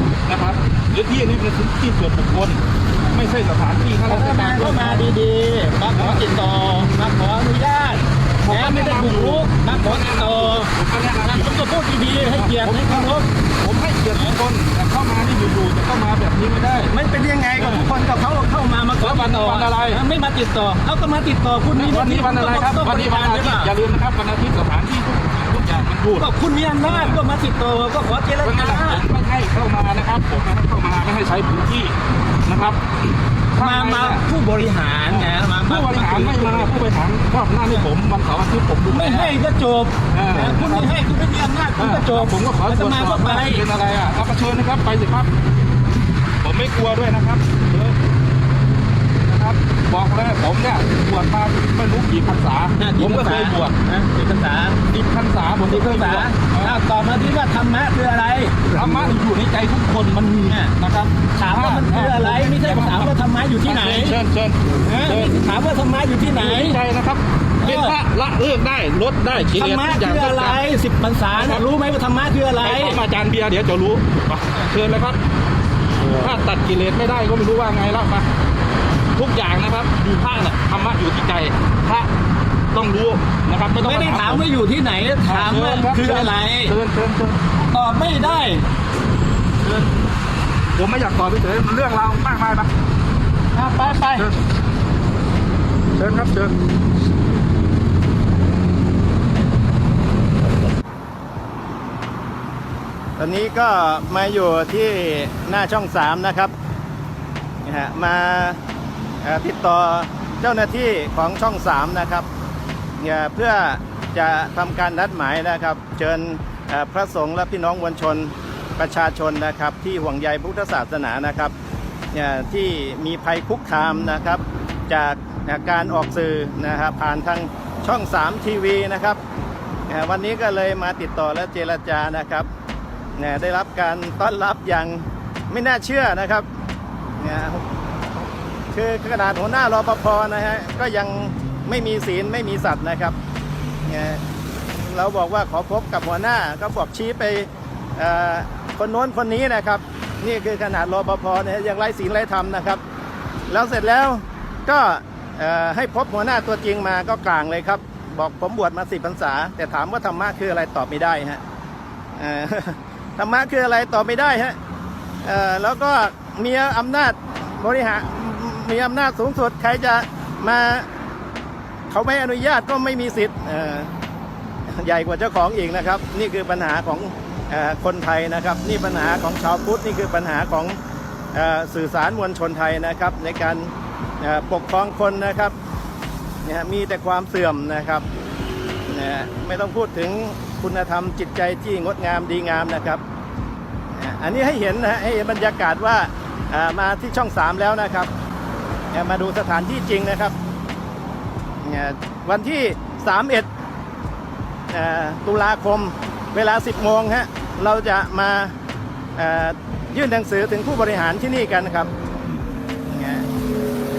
นะครับหรือที่นี้เป็นพื้นที่ส่วนบุคคลไม่ใช่สถานที่ข้าราชการเข้ามาดีๆมาขอติดต่อมาขออนุญาต แม้ไม่ได้บุกรุกมาขอติดต่อผมก็แนะนำผมก็พูดดีๆให้เกียรติให้เคารพผมให้เกียรติทุกคนแต่เข้ามานี่อยู่ๆจะเข้ามาแบบนี้ไม่ได้ มันเป็นยังไงกับทุกคนกับเขาเข้ามามาขอติดต่อวันอะไร ไม่มาติดต่อเอาก็มาติดต่อคุณมีวันนี้วันอะไรครับก็วันนี้บวันริอาหารทิตย์อย่าลืมนะครับวันอาทิตย์สถานที่ทุกทุกอย่างมันพูดก็คุณมีอำนาจก็มาติดต่อก็ขอเจรเพราะงั้นจาผมไม่ให้เข้ามานะครับ ผมไม่ให้เข้ามาไม่ให้ใช้พื้นที่นะครับ มามาผู้บริหารไงมาผู้บริหารไม่มาผู้บริหารก็หน้าที่ผมวันเสาร์อาทิตย์ผมดูแลไม่ให้ก็จบเออนะคุณไม่ให้คุณไม่มีอำนาจคุณก็จบผมก็ขอตรวจมาสอก็บไปว่าเป็นอะไรอะเอาไปเชิญนะครับไปสิครับ ผมไม่กลัวด้วยนะครับเออนะครั บบอกเลยผมเนี่ยบวชมาไม่รู้กี่พรรษา ผมก็เคยบวชนะกี่ภาษาสิบพรรษาผมกี่เคภายบษาวชอ้าวตอบมาที่ว่าธรรมะคืออะไรธรรมะอยู่ในใจทุกคนมันมีนะครับถามว่ามันคืออะไรไม่ใช่ถามว่าธรรมะอยู่ที่ไหนเชิญเชิญฮะเชิญถามว่าธรรมะอยู่ที่ไหนอยู่ในใจนะครับเป็นพระละเลิกได้ลดได้กิธรเลสรมะทุกอย่างคืออะไรสิบพรรษาเนี่ยรู้ไหมว่าธรรมะคืออะไรไปถามอาจารย์เบียร์เดี๋ยวจะรู้ไปเชิญเลยครับถ้าตัดกิเลสไม่ได้ก็ไม่รู้ว่าไงแล้วมา ทุกอย่างนะครับอยู่พระเนี่ยธรรมะอยู่ที่ใจพระต้องรู้นะครับ ไม่ต้องไม่ได้ถามว่าอยู่ที่ไหน ถามว่าคืออะไรเชิญเชิญเชิญตอบไม่ได้เชิญผมไม่อยากตอบไปเฉยเรื่องราวมากมายปะอะไปไปเชิญเชิญครับเชิญอนนี้ก็มาอยู่ที่หน้าช่องสามนะครับนะฮะมาเอ่อ ติดต่อเจ้าหน้าที่ของช่องสามนะครับเพื่อจะทำการนัดหมายนะครับ เชิญพระสงฆ์และพี่น้องมวลชนประชาชนนะครับ ที่ห่วงใยพุทธศาสนานะครับที่มีภัยคุกคามนะครับ จากการออกสื่อนะครับผ่านทางช่อง 3 ทีวีนะครับวันนี้ก็เลยมาติดต่อและเจรจานะครับได้รับการต้อนรับอย่างไม่น่าเชื่อนะครับ คือขนาดหัวหน้ารอปภนะฮะก็ยังไม่มีศีลไม่มีสัตว์นะครับเนี่ยเราบอกว่าขอพบกับหัวหน้าก็บอกชี้ไปคนโน้นคนนี้นะครับ นี่คือขนาดรอปภเนี่ยยังไร้ศีลไร้ธรรมนะครับ แล้วเสร็จแล้วก็ให้พบหัวหน้าตัวจริงมาก็กลางเลยครับ บอกผมบวชมาสิพรรษา แต่ถามว่าธรรมะคืออะไรตอบไม่ได้ฮะธรรมะคืออะไรตอบไม่ได้ฮะแล้วก็มีอำนาจบริหาร มีอำนาจสูงสุดใครจะมาเขาไม่อนุญาตก็ไม่มีสิทธิ์ใหญ่กว่าเจ้าของอีกนะครับ นี่คือปัญหาของอคนไทยนะครับ นี่ปัญหาของชาวพุทธนี่คือปัญหาของอสื่อสารมวลชนไทยนะครับ ในการปกครองคนนะครับเนี่ยมีแต่ความเสื่อมนะครับเนี่ยไม่ต้องพูดถึงคุณธรรมจิตใจที่งดงามดีงามนะครับ อันนี้ให้เห็นนะให้เห็นบรรยากาศว่าอ่ามาที่ช่อง 3 แล้วนะครับ เนี่ยมาดูสถานที่จริงนะครับเนี่ยวันที่ 31 ตุลาคมเวลา 10 โมงฮะเราจะมายื่นหนังสือถึงผู้บริหารที่นี่กันนะครับ